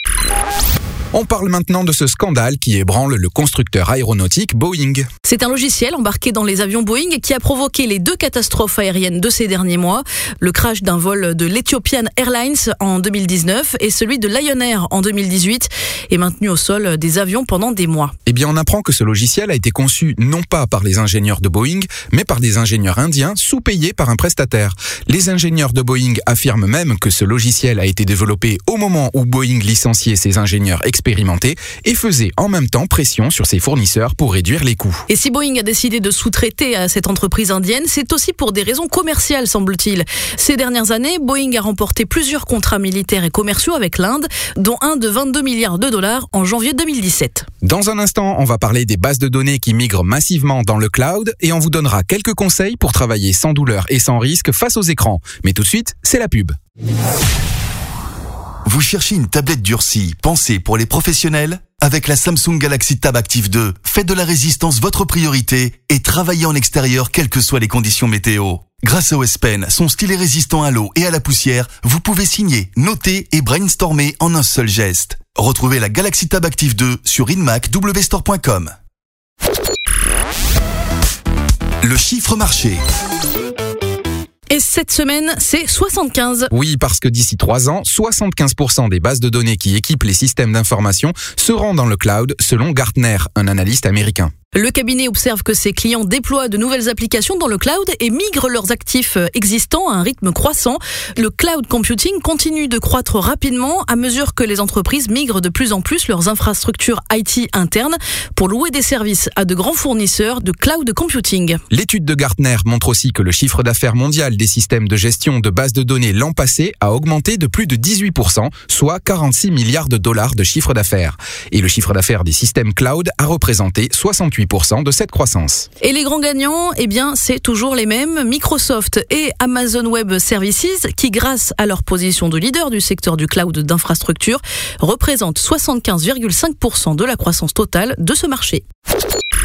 On parle maintenant de ce scandale qui ébranle le constructeur aéronautique Boeing. C'est un logiciel embarqué dans les avions Boeing qui a provoqué les deux catastrophes aériennes de ces derniers mois. Le crash d'un vol de l'Ethiopian Airlines en 2019 et celui de Lion Air en 2018 et maintenu au sol des avions pendant des mois. Eh bien, on apprend que ce logiciel a été conçu non pas par les ingénieurs de Boeing, mais par des ingénieurs indiens sous-payés par un prestataire. Les ingénieurs de Boeing affirment même que ce logiciel a été développé au moment où Boeing licenciait ses ingénieurs expérimentés et faisait en même temps pression sur ses fournisseurs pour réduire les coûts. Et si Boeing a décidé de sous-traiter à cette entreprise indienne, c'est aussi pour des raisons commerciales, semble-t-il. Ces dernières années, Boeing a remporté plusieurs contrats militaires et commerciaux avec l'Inde, dont un de 22 milliards de dollars en janvier 2017. Dans un instant, on va parler des bases de données qui migrent massivement dans le cloud et on vous donnera quelques conseils pour travailler sans douleur et sans risque face aux écrans. Mais tout de suite, c'est la pub. Vous cherchez une tablette durcie pensée pour les professionnels? Avec la Samsung Galaxy Tab Active 2, faites de la résistance votre priorité et travaillez en extérieur quelles que soient les conditions météo. Grâce au S Pen, son stylet résistant à l'eau et à la poussière, vous pouvez signer, noter et brainstormer en un seul geste. Retrouvez la Galaxy Tab Active 2 sur inmacwstore.com. Le chiffre marché. Et cette semaine, c'est 75. Oui, parce que d'ici trois ans, 75% des bases de données qui équipent les systèmes d'information seront dans le cloud, selon Gartner, un analyste américain. Le cabinet observe que ses clients déploient de nouvelles applications dans le cloud et migrent leurs actifs existants à un rythme croissant. Le cloud computing continue de croître rapidement à mesure que les entreprises migrent de plus en plus leurs infrastructures IT internes pour louer des services à de grands fournisseurs de cloud computing. L'étude de Gartner montre aussi que le chiffre d'affaires mondial des systèmes de gestion de bases de données l'an passé a augmenté de plus de 18%, soit 46 milliards de dollars de chiffre d'affaires. Et le chiffre d'affaires des systèmes cloud a représenté 68 de cette croissance. Et les grands gagnants, eh bien, c'est toujours les mêmes, Microsoft et Amazon Web Services, qui grâce à leur position de leader du secteur du cloud d'infrastructure, représentent 75,5% de la croissance totale de ce marché.